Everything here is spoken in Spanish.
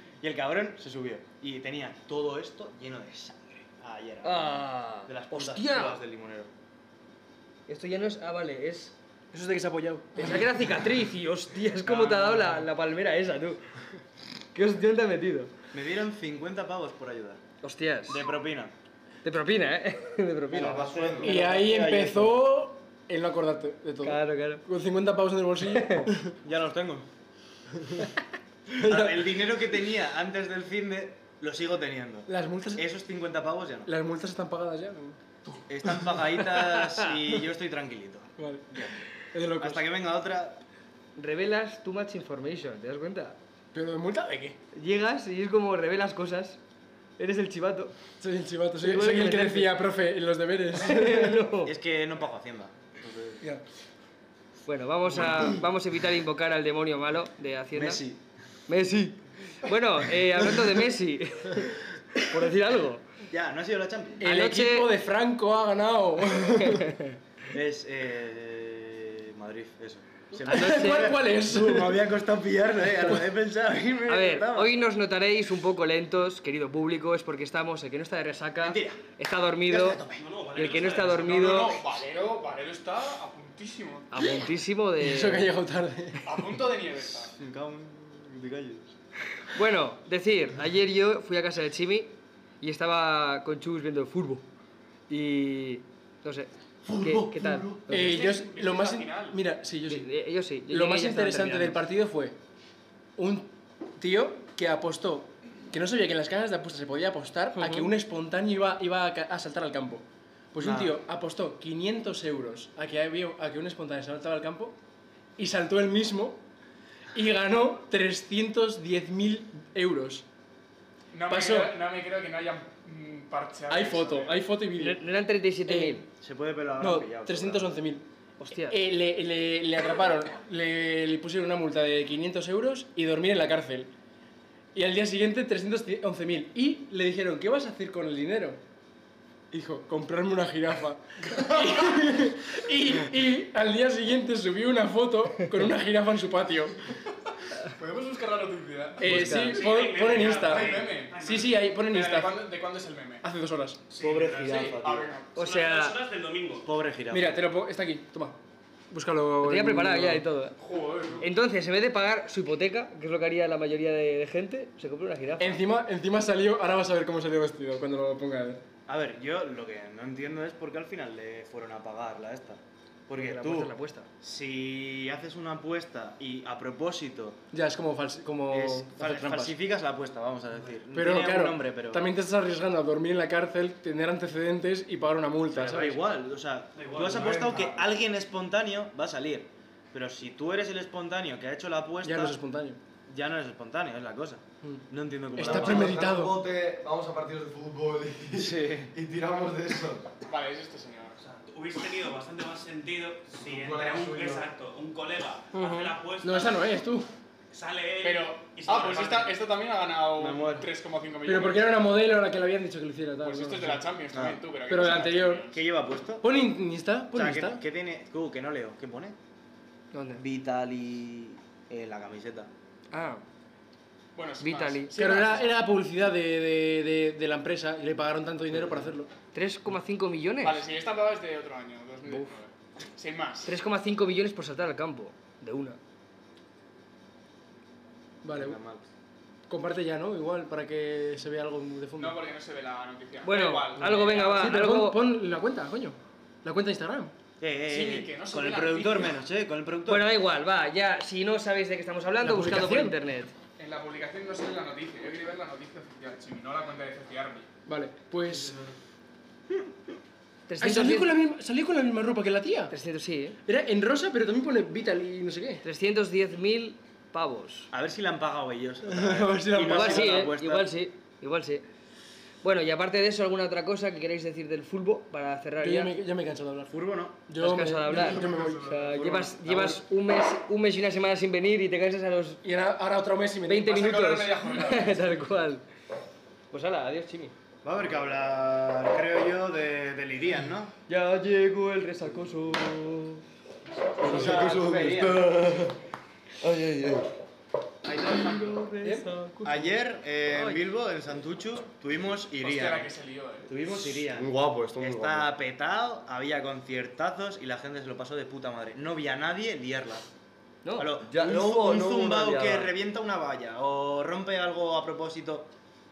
Y el cabrón se subió. Y tenía todo esto lleno de sangre. Ayer. Ah, de las putas hostia. púas del limonero. Esto ya no es. Ah, vale, es. Eso es de que se ha apoyado. Pensaba que era cicatriz y hostia, es como te ha dado la, la palmera esa, tú. ¿Qué hostión te ha metido? Me dieron 50 pavos por ayudar. Hostias. De De, propina. propina, ¿eh? De propina. Menos la sueldo. Y ahí empezó el no acordarte de todo. Claro, claro. Con 50 pavos en el bolsillo. Ya los tengo. el dinero que tenía antes del fin de lo sigo teniendo. Las multas, Esos 50 pavos ya no. las multas están pagadas ya. ¿no? Están pagaditas y yo estoy tranquilito. Vale. Es de locos. Hasta que venga otra. Revelas too much information, ¿te das cuenta? ¿Pero de multa de qué? Llegas y es como revelas cosas. Eres el chivato. Soy el chivato, soy, Igual soy que el que el decía, profe, en los deberes. No. Es que no pago Hacienda. Ya. Bueno, vamos a, vamos a evitar invocar al demonio malo de Hacienda. Messi. Messi. Bueno, eh, hablando de Messi, por decir algo. Ya, no ha sido la Champions. El Anoche- equipo de Franco ha ganado. Es eh, Madrid, eso. Se me- Uh, Anoche- ¿Cuál, cuál es? me había costado pillarlo, eh. Lo he pensado y me A ver, costaba. hoy nos notaréis un poco lentos, querido público, es porque estamos, el que no está de resaca, Mentira. está dormido, No, no, vale, y el que no está sabes. dormido, No, no, no, Valero, Valero está a puntísimo. a puntísimo de... Eso que ha llegado tarde. A punto de nieve está. Me cago en- me callo. Bueno, decir, ayer yo fui a casa de Chimi y estaba con Chus viendo el fútbol. Y. No sé. ¿Qué, qué tal? No sé. Eh, yo, ¿Visteis- lo visteis más la in- final? Mira, sí, yo sí. Eh, ellos sí. yo Lo llegué y más ya estaban interesante del terminando. partido fue un tío que apostó, que no sabía que en las casas de apuestas se podía apostar a que un espontáneo iba, iba a, ca- a saltar al campo. Pues un Ah. tío apostó 500 euros a que, había, a que un espontáneo saltaba al campo y saltó él mismo y ganó 310.000 euros. No me, Pasó. creo, no me creo que no hayan mm, parcheado. Hay eso, foto, eh. hay foto y No vídeo. no eran 37.000. Eh, Se puede pero ahora No, lo he pillado, 311.000. Hostia. Eh, le, le- le atraparon, le, le pusieron una multa de 500 euros y dormir en la cárcel. Y al día siguiente 311.000. Y le dijeron, ¿qué vas a hacer con el dinero? Dijo, comprarme una jirafa. y, y- y al día siguiente subió una foto con una jirafa en su patio. ¿Podemos buscar la noticia? Eh, Busca. sí, Sí, pon, hay meme, pon en ya, Insta. hay meme. Hay Sí, meme. sí, ahí, pon en Espera, ¿De, Insta. cuándo, de cuándo es el meme? Ah, Hace dos horas. Sí, Pobre verdad, jirafa, sí. a tío. ver, o Son no. las dos sea, horas del domingo. Pobre jirafa. Mira, te lo pongo, está aquí, toma. Búscalo. lo tenía en- preparado ya y todo. ¿eh? Joder. Entonces, en vez de pagar su hipoteca, que es lo que haría la mayoría de, de gente, se compra una jirafa. Encima, encima salió, ahora vas a ver cómo salió vestido cuando lo ponga. A ver, yo lo que no entiendo es por qué al final le fueron a pagar la esta. Porque Porque la apuesta tú, es la apuesta. si haces una apuesta y a propósito Ya, es como, fals- como es- hacer fal- trampas. falsificas la apuesta, vamos a decir. No Pero tiene claro, un nombre, pero también te estás arriesgando a dormir en la cárcel, tener antecedentes y pagar una multa, pero da ¿sabes? igual, o sea, Da igual, tú has no apostado que entra. alguien espontáneo va a salir. Pero si tú eres el espontáneo que ha hecho la apuesta, Ya no es espontáneo. ya no eres espontáneo, es la cosa. Mm. No entiendo cómo Está la- Vamos a premeditado. lanzar un bote, vamos a partidos de fútbol y, Sí. y tiramos de eso. Vale, es este señor. O sea, hubiese tenido bastante más sentido si Un entre colega un, suyo. exacto, un colega hace la apuesta, No, esa no es, tú. sale él Pero. y se Ah, lo pues reparte. esta, esta también ha ganado Me muero. 3,5 millones. Pero porque era una modelo a la que le habían dicho que lo hiciera. Tal, Pues no esto es de sé. la Champions Ah. también, tú, pero. Pero que el no es la anterior- Champions. ¿Qué lleva puesto? Pon in- Insta, O pon sea, ¿qué, Insta. qué tiene? Uh, que no leo. ¿Qué pone? ¿Dónde? Vitali. eh, la camiseta. Ah, Bueno, sin Vitali. más. Pero era, era publicidad de, de, de, de la empresa y le pagaron tanto dinero para hacerlo. 3,5 millones. Vale, sí, esta pava es de otro año, 2019. Sin más. 3,5 millones por saltar al campo. De una. Vale, Está mal. comparte ya, ¿no? Igual, para que se vea algo de fondo. No, porque no se ve la noticia. Da Bueno, igual, Eh, algo venga, va. Sí, pero algo- pon, pon la cuenta, coño. La cuenta de Instagram. Eh, eh, Sí, eh, que no se con ve el la productor noticia. menos, eh, con el productor. Bueno, da igual, va, ya, si no sabéis de qué estamos hablando, ¿La buscadlo por publicación? internet. En la publicación no se ve la noticia. Yo quería ver la noticia oficial, Chimi, no la cuenta de Ceci Army. Vale, pues. Ay, 310, salió, Ah, con la misma, salió con la misma ropa que la tía. 300, sí, ¿eh? Era en rosa, pero también pone Vital y no sé qué. 310.000 pavos. A ver si la han pagado ellos. A ver si la Y han no ha Igual sido sí, la ¿eh? apuesta. igual sí, igual sí. Bueno, y aparte de eso, ¿alguna otra cosa que queréis decir del fútbol para cerrar Yo ya? ya me, ya me he cansado de hablar. Furbo no. ¿Te has cansado de hablar? yo me voy. O sea, Fútbol, llevas, no. llevas un, mes, un mes y una semana sin venir y te cansas a los Y ahora, ahora otro mes y me 20 Vas a cobrar minutos. media jornada. Tal cual. Pues hala, adiós, Chimi. Va a haber que hablar, creo yo, de, del Irian, ¿no? Ya llegó el resacoso. O sea, toca Irian. Ay, ay, ay. Ayer eh, Ay. en Bilbo, en Santuchu, tuvimos Hostia, la Irian. que se lió, eh. Tuvimos Muy Irian. guapo esto, muy Está guapo. petado, había conciertazos y la gente se lo pasó de puta madre. No vi a nadie liarla. No, A lo- ya, un, no hubo- un no hubo zumbao una que liada. revienta una valla o rompe algo a propósito.